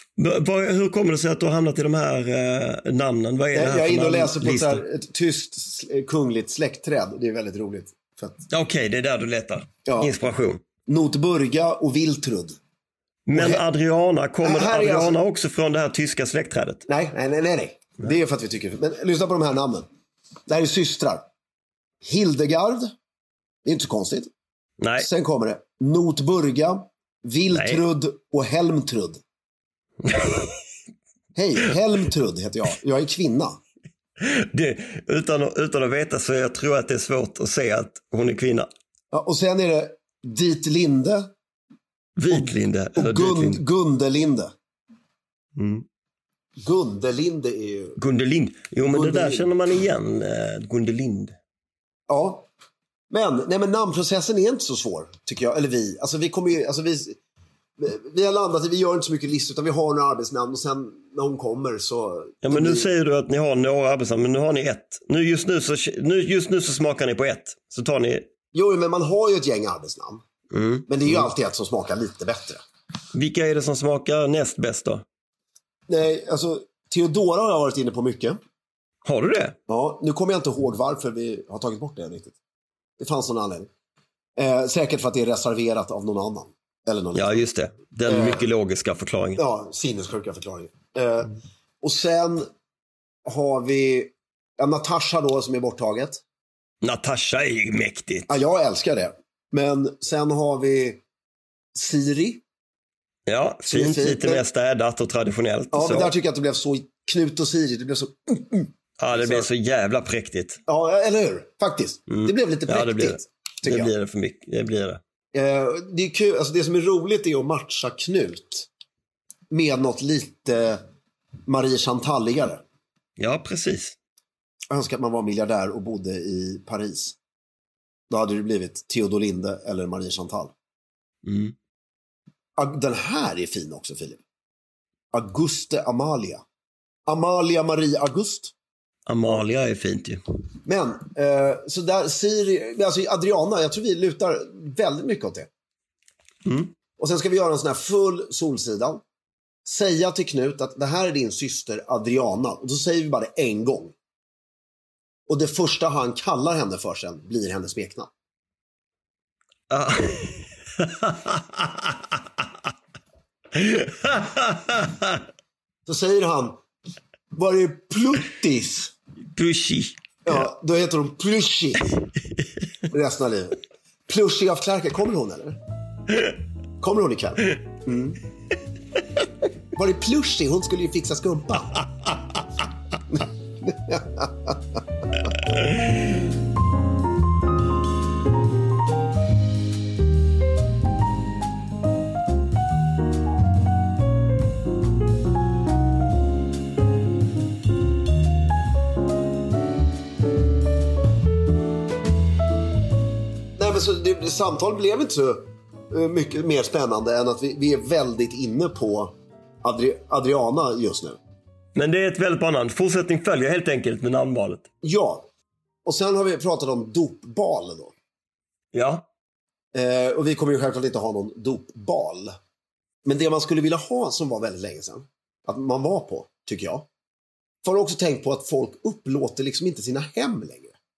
V- vad- Hur kommer det sig att du har hamnat i de här eh, namnen? Vad är det Jag, här jag är för inne och läser på ett, så namnlista? här, ett tyskt sl- eh, kungligt släktträd. Det är väldigt roligt. För att Okej, det är där du letar. Ja. Inspiration. Notburga och Viltrud. Men Adriana, kommer Här är Adriana alltså- också från det här tyska släktträdet? Nej, nej, nej, nej, nej. Det är för att vi tycker Men lyssna på de här namnen. Det här är systrar. Hildegard. Det är inte så konstigt. Nej. Sen kommer det Notburga, Viltrud och Helmtrud. Hej, Helmtrud heter jag. Jag är kvinna. Det, utan, att- utan att veta så jag tror att det är svårt att se att hon är kvinna. Ja, och sen är det Dit Linde Vitlinde. och eller Gund, Ditlinde. Gundelinde. Mm. Gundelinde är ju... Gundelind. Jo, men det där Gundelind. känner man igen. eh, Gundelind. Ja. Men, nej, men namnprocessen är inte så svår, tycker jag. Eller vi. Alltså, vi, kommer ju, alltså, vi, vi har landat i, vi gör inte så mycket listor, utan vi har några arbetsnamn och sen när hon kommer så... Ja, men nu säger du att ni har några arbetsnamn, men nu har ni ett. Nu just, nu, så, nu, just nu så smakar ni på ett. Så tar ni... Jo, men man har ju ett gäng arbetsnamn. Mm. Men det är ju alltid ett som smakar lite bättre. Vilka är det som smakar näst bäst då? Nej, alltså Theodora har jag varit inne på mycket. Har du det? Ja, nu kommer jag inte ihåg varför vi har tagit bort det riktigt. Det fanns någon anledning. Eh, säkert för att det är reserverat av någon annan. Eller någon Ja, just det. Den mycket logiska förklaringen. ja sinnessjuka förklaringar. Eh, och sen har vi ja, Natasha då som är borttaget. Natasha är ju mäktigt. Ja, jag älskar det. Men sen har vi Siri. Ja, Så det är fint. fint, Lite men- mer städat och traditionellt. Ja, och men där så. tycker jag att det blev så Knut och Siri. Det blev så... Ja, det blir så jävla präktigt. Ja, eller hur? Faktiskt. Det blev lite präktigt. Mm. Ja, det blir det. tycker Det jag. blir det för mycket. Det blir det. Eh, det, är kul. Alltså, det som är roligt är att matcha Knut med något lite Marie Chantaligare. Ja, precis. Jag önskar att man var miljardär och bodde i Paris. Då hade det blivit Theodor Linde eller Marie Chantal. Mm. Ag- Den här är fin också, Filip. Auguste Amalia. Amalia Marie August. Amalia är fint ju. Men, eh, så där, Siri, alltså Adriana, jag tror vi lutar väldigt mycket åt det. Mm. Och sen ska vi göra en sån här full Solsidan. Säga till Knut att det här är din syster Adriana. Och då säger vi bara det en gång. Och det första han kallar henne för sen blir hennes smeknamn. Ah. Då säger han, var är Pluttis? Pushy. Ja, då heter hon Plushy. Resten av livet. Plushy av Clarka. Kommer hon eller? Kommer hon ikväll? Mm. Var det Plushy? Hon skulle ju fixa skumpa. Nej, men så det, samtal blev inte så eh, mycket mer spännande än att vi, vi är väldigt inne på Adri, Adriana just nu. Men det är ett väldigt bra namn. Fortsättning följer helt enkelt med namnvalet. Ja, och sen har vi pratat om dopbal då. Ja. Eh, och vi kommer ju självklart inte ha någon dopbal. Men det man skulle vilja ha som var väldigt länge sedan, att man var på, tycker jag. Har du också tänkt på att folk upplåter liksom inte sina hem längre?